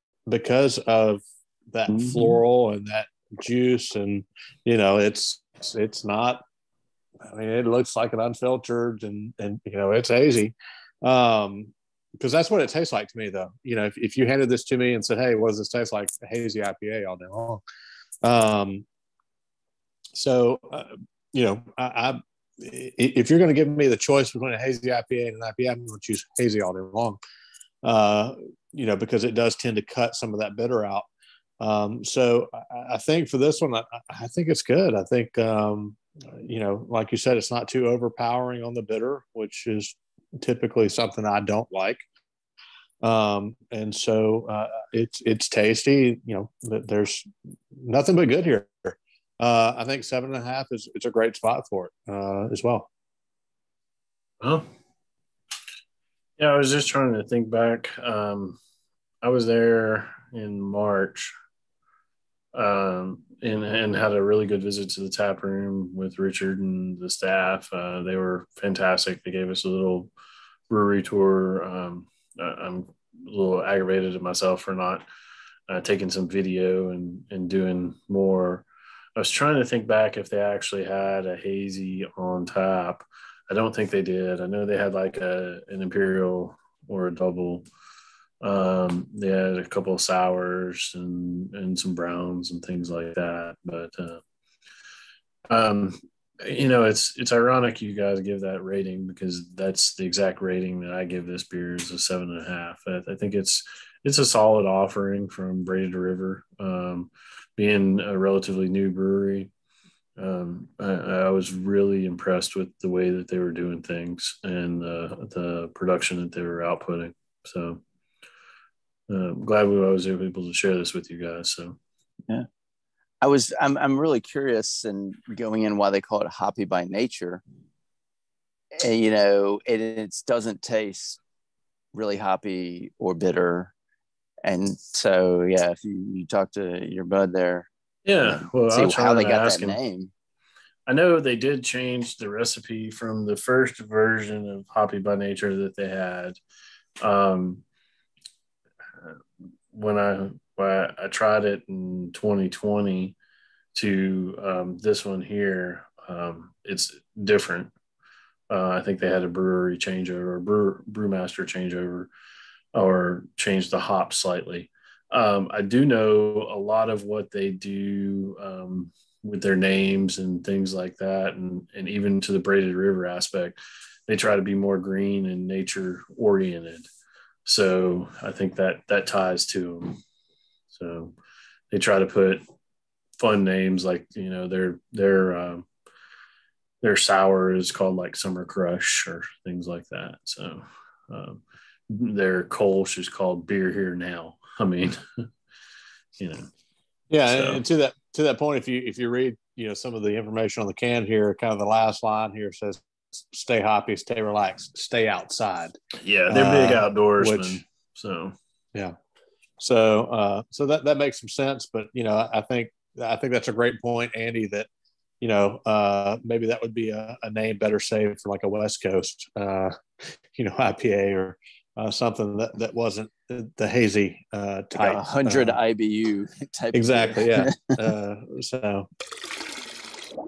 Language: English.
because of that mm-hmm. floral and that juice, and you know, it's it's not. I mean, it looks like an unfiltered, and and you know, it's hazy. Um, because that's what it tastes like to me, though. You know, if, if you handed this to me and said, "Hey, what does this taste like?" A hazy IPA all day long. Um, so, uh, you know, I, I if you're going to give me the choice between a hazy IPA and an IPA, I'm going to choose hazy all day long. Uh, you know, because it does tend to cut some of that bitter out. Um, so I, I, think for this one, I, I, think it's good. I think, um, you know, like you said, it's not too overpowering on the bitter, which is typically something I don't like. Um, and so uh, it's it's tasty. You know, there's nothing but good here. Uh, I think seven and a half is it's a great spot for it uh, as well. Well, yeah, I was just trying to think back. Um, I was there in March um, and, and had a really good visit to the tap room with Richard and the staff. Uh, they were fantastic. They gave us a little brewery tour. Um, I'm a little aggravated at myself for not uh, taking some video and, and doing more. I was trying to think back if they actually had a hazy on tap. I don't think they did. I know they had like a an imperial or a double. Um, they had a couple of sours and and some browns and things like that. But uh, um, you know, it's it's ironic you guys give that rating because that's the exact rating that I give this beer is a seven and a half. I, I think it's it's a solid offering from Braided River. Um, being a relatively new brewery, um, I, I, was really impressed with the way that they were doing things and uh, the production that they were outputting. So I'm glad we, was able to share this with you guys. So yeah. I was I'm I'm really curious and going in why they call it hoppy by nature. And, you know, it, it doesn't taste really hoppy or bitter. And so yeah, if you, you talk to your bud there, yeah, well, see how they got that him. name. I know they did change the recipe from the first version of Hoppy by Nature that they had. Um, when I when I tried it in 2020 to um, this one here, um, it's different. Uh, I think they had a brewery changeover, brew, brewmaster changeover, or changed the hop slightly. Um, I do know a lot of what they do um, with their names and things like that, and and even to the braided river aspect, they try to be more green and nature oriented. So I think that that ties to them. So they try to put fun names like you know their their um, their sour is called like Summer Crush or things like that. So um, their Kolsch is called Beer Here Now. I mean, you know. Yeah, so. and to that to that point, if you if you read you know some of the information on the can here, kind of the last line here says, "Stay happy, stay relaxed, stay outside." Yeah, they're big uh, outdoorsmen. Which, so yeah, so uh, so that that makes some sense. But you know, I think I think that's a great point, Andy. That you know uh, maybe that would be a, a name better saved for like a West Coast, uh, you know, IPA or uh, something that, that wasn't the hazy uh, type. Like 100 uh, IBU type. Exactly. yeah. uh, so.